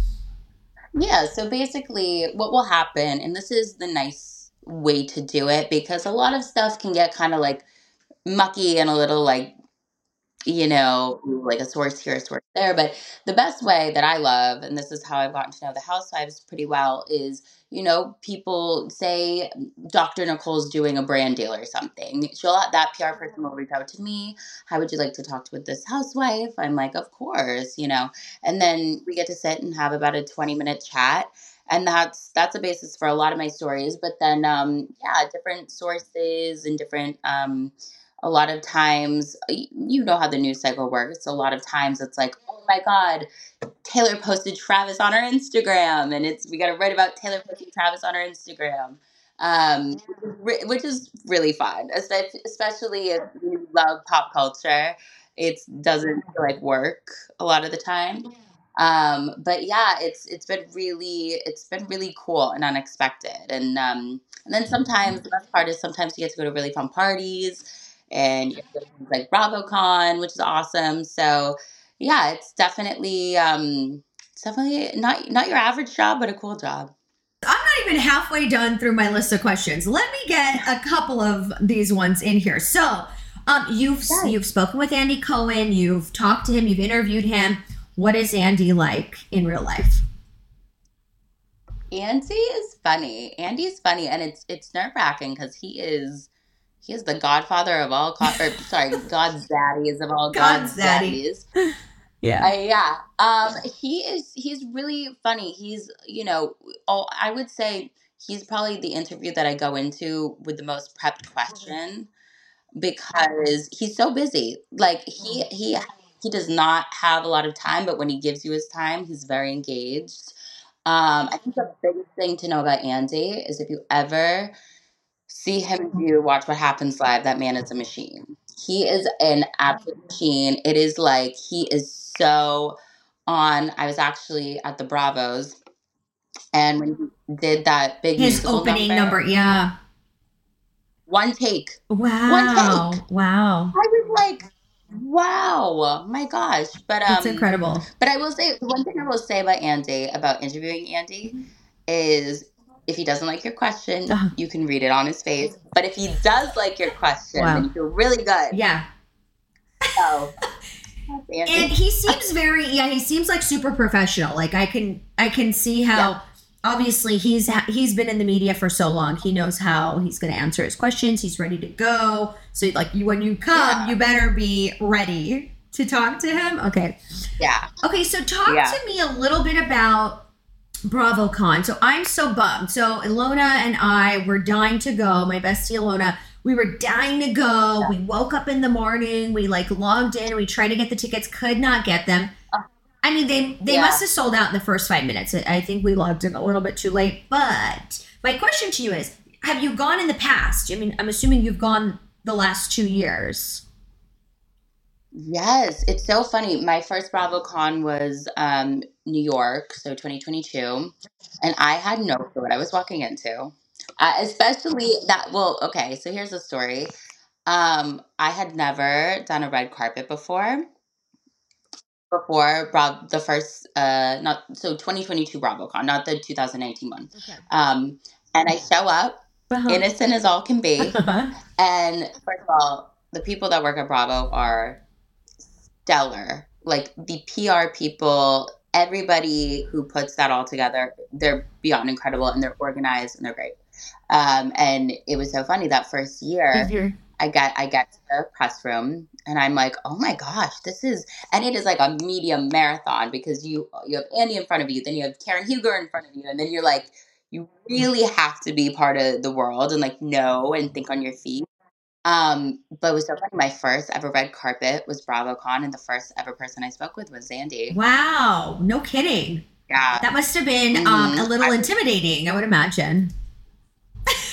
Yeah. So basically, what will happen, and this is the nice way to do it because a lot of stuff can get kind of like mucky and a little like, you know, like a source here, a source there. But the best way that I love, and this is how I've gotten to know the housewives pretty well, is you know, people say Dr. Nicole's doing a brand deal or something. She'll that PR person will reach out to me. How would you like to talk with this housewife? I'm like, of course, you know. And then we get to sit and have about a 20 minute chat. And that's that's a basis for a lot of my stories. But then um yeah, different sources and different um a lot of times you know how the news cycle works. A lot of times it's like, oh my God, Taylor posted Travis on her Instagram, and it's we got to write about Taylor posting Travis on her Instagram, um, which is really fun, especially if you love pop culture. It doesn't like work a lot of the time, um, but yeah, it's it's been really it's been really cool and unexpected, and um, and then sometimes the best part is sometimes you get to go to really fun parties, and you get to go to things like BravoCon, which is awesome. So yeah, it's definitely um it's definitely not not your average job, but a cool job. I'm not even halfway done through my list of questions. Let me get a couple of these ones in here. So, um, you've Yes. you've spoken with Andy Cohen, you've talked to him, you've interviewed him. What is Andy like in real life? Andy is funny. Andy's funny, and it's it's nerve wracking because he is he is the godfather of all co- or sorry, God's daddies of all God's God's, daddy. daddies. Yeah. Uh, yeah. Um, he is he's really funny. He's you know, oh, I would say he's probably the interview that I go into with the most prepped question because he's so busy. Like he he he does not have a lot of time, but when he gives you his time, he's very engaged. Um, I think the biggest thing to know about Andy is if you ever see him do Watch What Happens Live, that man is a machine. He is an absolute machine. It is like he is so on. I was actually at the Bravos, and when he did that big His opening number, yeah. one take. Wow. one take. Wow. I was like, wow, my gosh. But um, That's incredible. But I will say one thing I will say about Andy about interviewing Andy is if he doesn't like your question, Uh-huh. you can read it on his face. But if he does like your question, Wow. then you feel really good. Yeah. So. And he seems very yeah, he seems like super professional. Like I can I can see how Yeah. obviously he's he's been in the media for so long. He knows how he's going to answer his questions. He's ready to go. So like you when you come, Yeah. you better be ready to talk to him. Okay. yeah. Okay, so talk Yeah. to me a little bit about BravoCon. So I'm so bummed. So Ilona and I were dying to go. My bestie Ilona, we were dying to go. We woke up in the morning. We like logged in. We tried to get the tickets, could not get them. I mean, they they Yeah. must have sold out in the first five minutes. I I think we logged in a little bit too late. But my question to you is: Have you gone in the past? I mean, I'm assuming you've gone the last two years. Yes, it's so funny. My first BravoCon was um, New York, so 2022, and I had no clue what I was walking into. Uh, especially that. Well, okay, so here's the story. Um, I had never done a red carpet before, before Bra- the first uh not so 2022 BravoCon, not the 2019 one. Okay. Um, and I show up Uh-huh. innocent as all can be. And first of all, the people that work at Bravo are stellar. Like the PR people, everybody who puts that all together, they're beyond incredible and they're organized and they're great. Um, and it was so funny that first year. I get I get to the press room and I'm like, oh my gosh, this is and it is like a media marathon because you you have Andy in front of you, then you have Karen Huger in front of you, and then you're like, you really have to be part of the world and like know and think on your feet. Um, but it was definitely. My first ever red carpet was BravoCon, and the first ever person I spoke with was Andy. Wow, no kidding. Yeah, That must have been um, a Mhm. little I- intimidating, I would imagine.